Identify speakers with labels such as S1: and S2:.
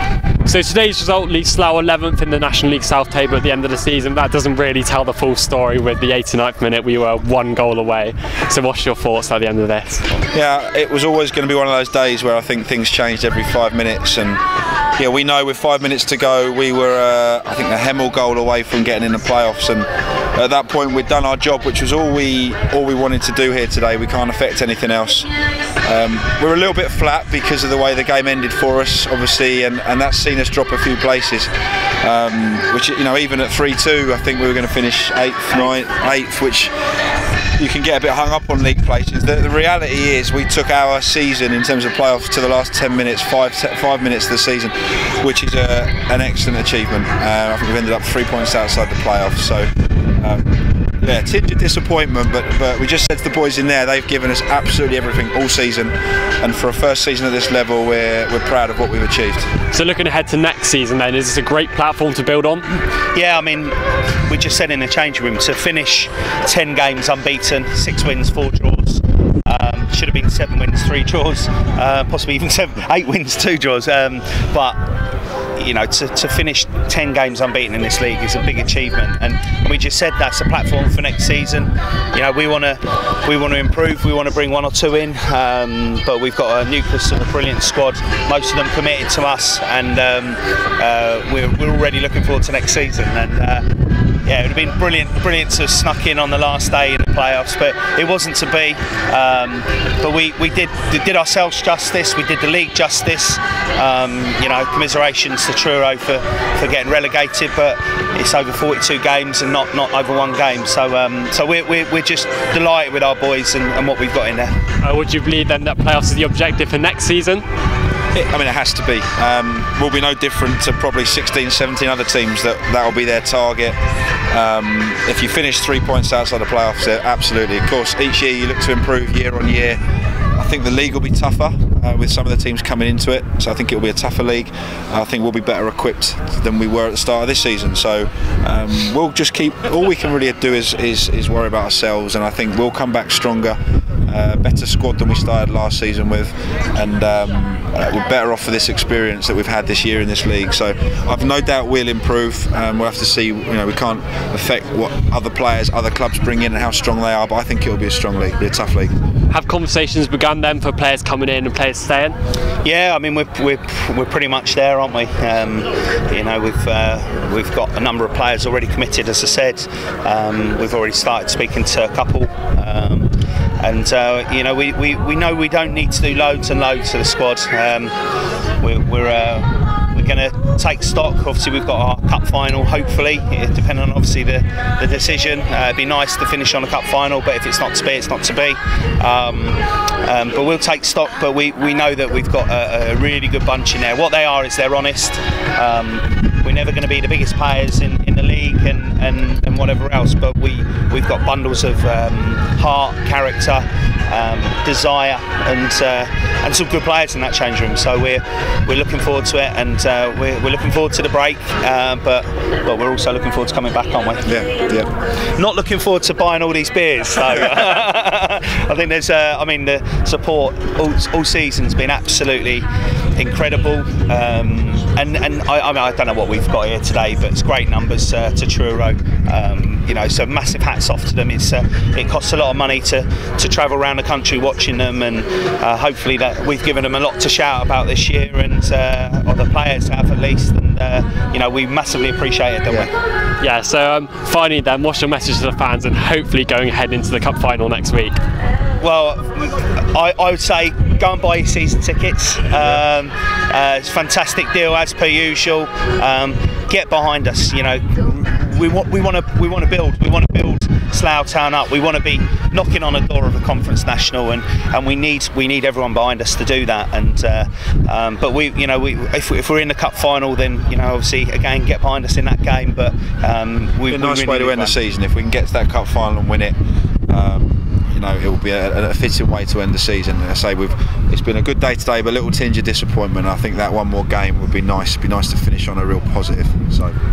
S1: So today's result leaves Slough 11th in the National League South table at the end of the season. That doesn't really tell the full story. With the 89th minute, we were one goal away. So what's your thoughts at the end of this?
S2: Yeah, it was always going to be one of those days where I think things changed every five minutes, and yeah, we know with five minutes to go, we were uh, I think a Hemel goal away from getting in the playoffs, and at that point we'd done our job, which was all we all we wanted to do here today. We can't affect anything else. Um, we're a little bit flat because of the way the game ended for us, obviously, and, and that's seen us drop a few places. Um, which you know, even at three-two, I think we were going to finish eighth, ninth, eighth, which you can get a bit hung up on league places. The, the, reality is, we took our season in terms of playoffs to the last 10 minutes, five five minutes of the season, which is a, an excellent achievement. Uh, I think we've ended up three points outside the playoffs. So. Um, yeah, tinge of disappointment, but but we just said to the boys in there, they've given us absolutely everything all season, and for a first season at this level, we're we're proud of what we've achieved.
S1: So looking ahead to next season, then is this a great platform to build on?
S3: Yeah, I mean, we just said in the change room to finish 10 games unbeaten, six wins, four draws. Um, should have been seven wins, three draws, uh, possibly even seven, eight wins, two draws. Um, but you know, to, to finish 10 games unbeaten in this league is a big achievement. And, we just said that's a platform for next season. You know, we want to we want to improve. We want to bring one or two in, um, but we've got a nucleus of a brilliant squad. Most of them committed to us, and um, uh, we're, we're already looking forward to next season. And uh, yeah, it would have been brilliant, brilliant to have snuck in on the last day playoffs, but it wasn't to be. Um, but we, we did did ourselves justice. We did the league justice. Um, you know, commiserations to Truro for, for getting relegated, but it's over 42 games and not, not over one game. So um, so we're, we're, we're just delighted with our boys and, and what we've got in there.
S1: Uh, would you believe then that playoffs is the objective for next season?
S2: It, I mean, it has to be. Um, we'll be no different to probably 16, 17 other teams that that'll be their target. Um, if you finish three points outside the playoffs, absolutely. Of course, each year you look to improve year on year. I think the league will be tougher uh, with some of the teams coming into it, so I think it will be a tougher league. I think we'll be better equipped than we were at the start of this season. So um, we'll just keep. All we can really do is, is, is worry about ourselves, and I think we'll come back stronger uh, better squad than we started last season with, and um, uh, we're better off for this experience that we've had this year in this league. So I've no doubt we'll improve. Um, we'll have to see. You know, we can't affect what other players, other clubs bring in and how strong they are, but I think it'll be a strong league, be a tough league.
S1: Have conversations begun then for players coming in and players staying?
S3: Yeah, I mean we're, we're, we're pretty much there, aren't we? Um, you know we've uh, we've got a number of players already committed, as I said. Um, we've already started speaking to a couple. Um, and uh, you know we, we, we know we don't need to do loads and loads to the squad. Um, we're we're, uh, we're going to take stock. Obviously, we've got our cup final. Hopefully, depending on obviously the, the decision. Uh, it'd be nice to finish on a cup final, but if it's not to be, it's not to be. Um, um, but we'll take stock. But we, we know that we've got a, a really good bunch in there. What they are is they're honest. We're never going to be the biggest players in, in the league and, and, and whatever else, but we, we've got bundles of um, heart, character, um, desire, and uh, and some good players in that change room. So we're we're looking forward to it, and uh, we're, we're looking forward to the break. Uh, but but we're also looking forward to coming back, aren't we?
S2: Yeah, yeah.
S3: Not looking forward to buying all these beers. So I think there's, uh, I mean, the support all, all season's been absolutely incredible. Um, and and I, I, mean, I don't know what we've got here today, but it's great numbers uh, to Truro. Um, you know, so massive hats off to them. It's uh, it costs a lot of money to to travel around the country watching them, and uh, hopefully that we've given them a lot to shout about this year, and uh, or the players have at least. And uh, you know, we massively appreciate it, don't
S1: yeah. we? Yeah. So um, finally, then, what's your message to the fans, and hopefully going ahead into the cup final next week?
S3: Well, I, I would say go and buy your season tickets. Um, uh, it's a fantastic deal as per usual. Um, get behind us. You know, we want we want to we want to build. We want to build Slough Town up. We want to be knocking on a door of a conference national, and, and we need we need everyone behind us to do that. And uh, um, but we you know we if, we, if we're in the cup final, then you know obviously again get behind us in that game. But um,
S2: we, a nice really way to end the season if we can get to that cup final and win it. Um, know it will be a, a, fitting way to end the season. I say we've it's been a good day today, but a little tinge of disappointment. I think that one more game would be nice. It'd be nice to finish on a real positive. So, all